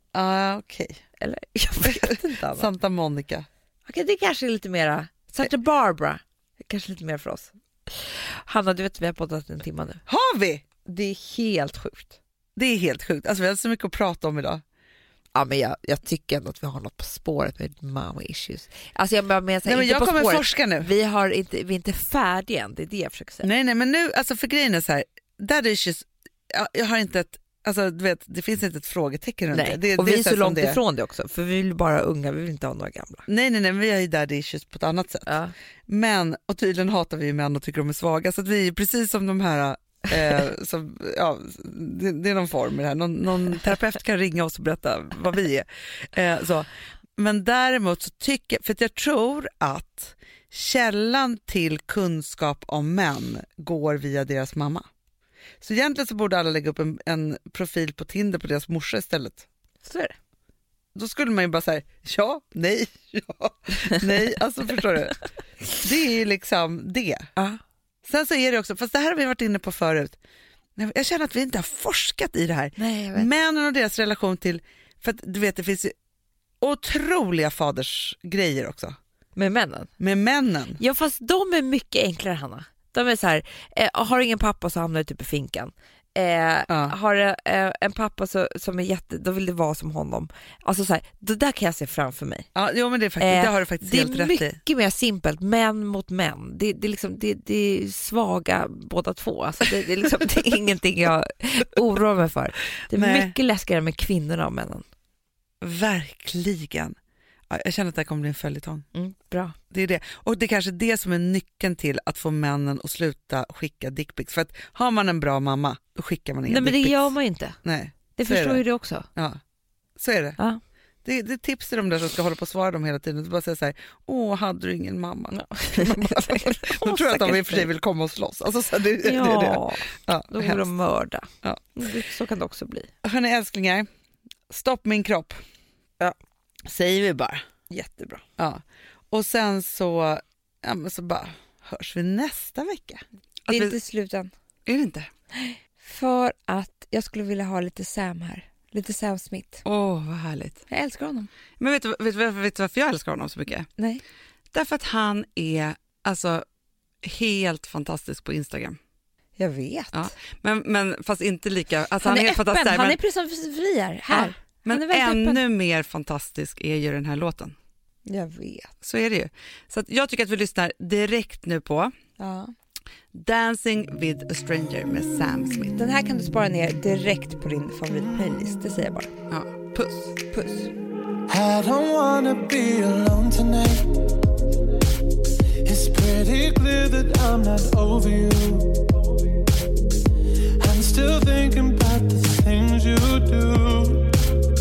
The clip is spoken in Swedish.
Ja, okej. Eller jag vet inte. Anna. Santa Monica. Okej, det kanske är lite mera, Santa Barbara, kanske lite mer för oss. Hanna, du vet vi har poddat en timme nu. Har vi? Det är helt sjukt. Det är helt sjukt. Alltså, vi har så mycket att prata om idag. Ja, men jag, jag tycker ändå att vi har något på spåret med mommy issues. Alltså jag menar Nej, men inte jag på kommer spåret. forska nu. Vi, har inte, vi är inte färdiga än, det är det jag försöker säga. Nej, nej, men nu, alltså för grejen är så här, that issues, jag, jag har inte ett, alltså du vet, det finns inte ett frågetecken runt Nej. det. det. och det vi är så långt det ifrån det också, för vi vill bara ha unga, vi vill inte ha några gamla. Nej, nej, nej, vi har ju daddy issues på ett annat sätt. Ja. Men, och tydligen hatar vi män och tycker de är svaga, så att vi är precis som de här, eh, som, ja, det, det är någon form i det här, någon, någon terapeut kan ringa oss och berätta vad vi är. Eh, så. Men däremot så tycker för att jag tror att källan till kunskap om män går via deras mamma. Så egentligen så borde alla lägga upp en, en profil på Tinder på deras morsa istället. Så är det. Då skulle man ju bara säga ja, nej, ja, nej, alltså förstår du? Det är ju liksom det. Ja. Sen så är det också, fast det här har vi varit inne på förut, jag känner att vi inte har forskat i det här. Nej. Männen och deras relation till, för att du vet det finns ju otroliga fadersgrejer också Med männen? med männen. Ja fast de är mycket enklare Hanna. De är så här, eh, har ingen pappa så hamnar du typ i finkan. Eh, Ja. Har eh, en pappa så, som är jätte, då vill det vara som honom. Alltså så här, det där kan jag se framför mig. Ja, jo men det, är faktiskt, Eh, det har du faktiskt Det helt är rätt i. mycket mer simpelt, män mot män. Det, det, är liksom, det, det är svaga båda två. Alltså det, det, är liksom, det är ingenting jag oroar mig för. Det är Nej. mycket läskigare med kvinnorna och männen. Verkligen. Ja, jag känner att det här kommer bli en följetong. Mm, bra. Det är det. Och det är kanske det som är nyckeln till att få männen att sluta skicka dickpics. För att har man en bra mamma, då skickar man inga Nej men det dickpics. gör man ju inte. Nej, Det förstår det. ju du också. ja. Så är det. Ja. Det, det är tips till de där som ska hålla på och svara dem hela tiden. Bara säga så här, åh, hade du ingen mamma? Ja. Då tror jag att de i och för sig vill komma och slåss. Alltså, så det, det är det. Ja, Ja, då går de mörda. Ja. Det- Så kan det också bli. Hörni älsklingar, stopp min kropp. Ja. Säger vi bara. Jättebra. Ja. Och sen så, ja, men så bara hörs vi nästa vecka. Det är vi- inte slut än. Är det inte? För att jag skulle vilja ha lite Sam här. Lite Sam Smith. Åh, vad härligt. Jag älskar honom. Men vet du, vet, du- vet du varför jag älskar honom så mycket? Nej. Därför att han är alltså helt fantastisk på Instagram. Jag vet. Ja, Men, men fast inte lika, alltså han, är helt öppen. fantastisk där, Han men, är precis fri här. här. Ja, men ännu öppen. mer fantastisk är ju den här låten. Jag vet. Så är det ju. Så att jag tycker att vi lyssnar direkt nu på Ja. Dancing with a stranger med Sam Smith. Den här kan du spara ner direkt på din favoritplaylist. Det säger jag bara. Ja, puss. Puss. I don't wanna be alone tonight. It's pretty clear that I'm not over you. I'm still thinking about the things you do.